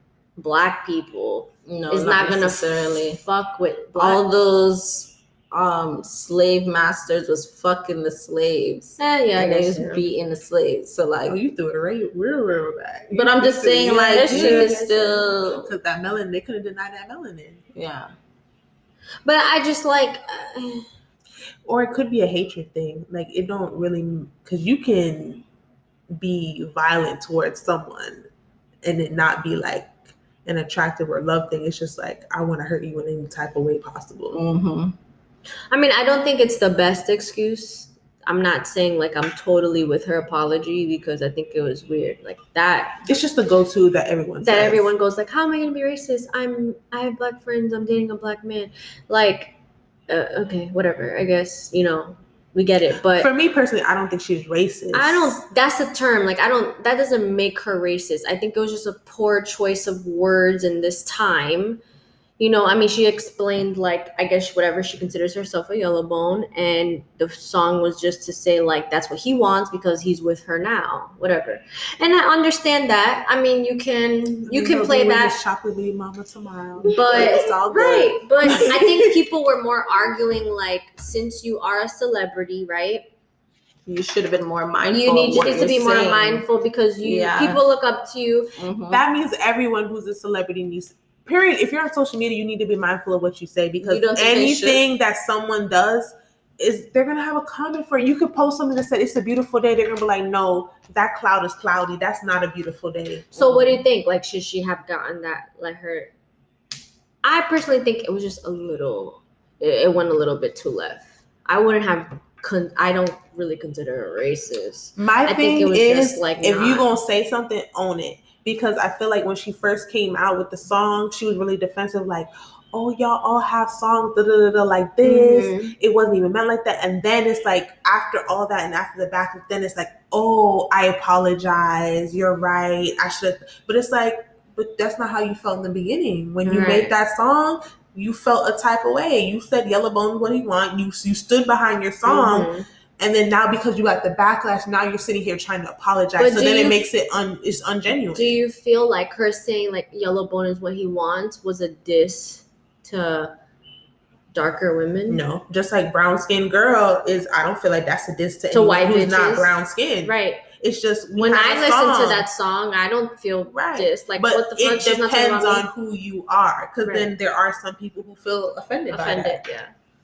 black people No, is not, gonna necessarily. fuck with black All those um slave masters was fucking the slaves. Eh, yeah, and they guess, was yeah. beating the slaves. So like Oh, you threw it right, real, real back. But I'm just saying, like, she was still, because that melanin, they couldn't deny that melanin. yeah. But I just like, uh, Or it could be a hatred thing. Like it don't really because you can be violent towards someone and it not be like an attractive or love thing. It's just like I want to hurt you in any type of way possible. Mm-hmm. I mean, I don't think it's the best excuse. I'm not saying like I'm totally with her apology because I think it was weird. Like that, It's just the go-to that everyone that says. everyone goes like, "How am I gonna be racist? I'm I have black friends. I'm dating a black man." Like, uh, okay, whatever. I guess you know we get it, but For me personally, I don't think she's racist. I don't. That's the term. Like I don't. That doesn't make her racist. I think it was just a poor choice of words in this time. You know, I mean, she explained like I guess whatever she considers herself a yellow bone, and the song was just to say like that's what he wants because he's with her now, whatever. And I understand that. I mean, you can you can play that, his chocolate baby mama tomorrow. but it's all good. right. But I think people were more arguing like since you are a celebrity, right? You should have been more mindful. You need of what to you're be more mindful because you Yeah. people look up to you. Mhm. That means everyone who's a celebrity needs. Period. If you're on social media, you need to be mindful of what you say because You think anything that someone does is they're gonna have a comment for it. You could post something that said it's a beautiful day. They're gonna be like, no, that cloud is cloudy. That's not a beautiful day. So what do you think? Like, should she have gotten that? Like her, I personally think it was just a little. It, it went a little bit too left. I wouldn't have. Con- I don't really consider her racist. My I think thing it was is, just, like, if you not- gonna say something, own it. Because I feel like when she first came out with the song, she was really defensive, like, "Oh, y'all all have songs da, da, da, da, like this. Mhm. It wasn't even meant like that." And then it's like after all that, and after the back, then it's like, "Oh, I apologize. You're right. I should." But it's like, but that's not how you felt in the beginning when you Right. made that song. You felt a type of way. You said Yellow Bones what he want. You you stood behind your song. Mhm. And then now because you got the backlash, now you're sitting here trying to apologize. But so then you- it makes it un it's ungenuine. Do you feel like her saying like yellow bone is what he wants was a diss to darker women? no, just like brown skinned girl is I don't feel like that's a diss to, To white who's not brown skinned. Right. It's just when I listen to that song, I don't feel Right. diss. Like but what the fuck? it depends on who you are, because Right. then there are some people who feel offended, offended. Yeah.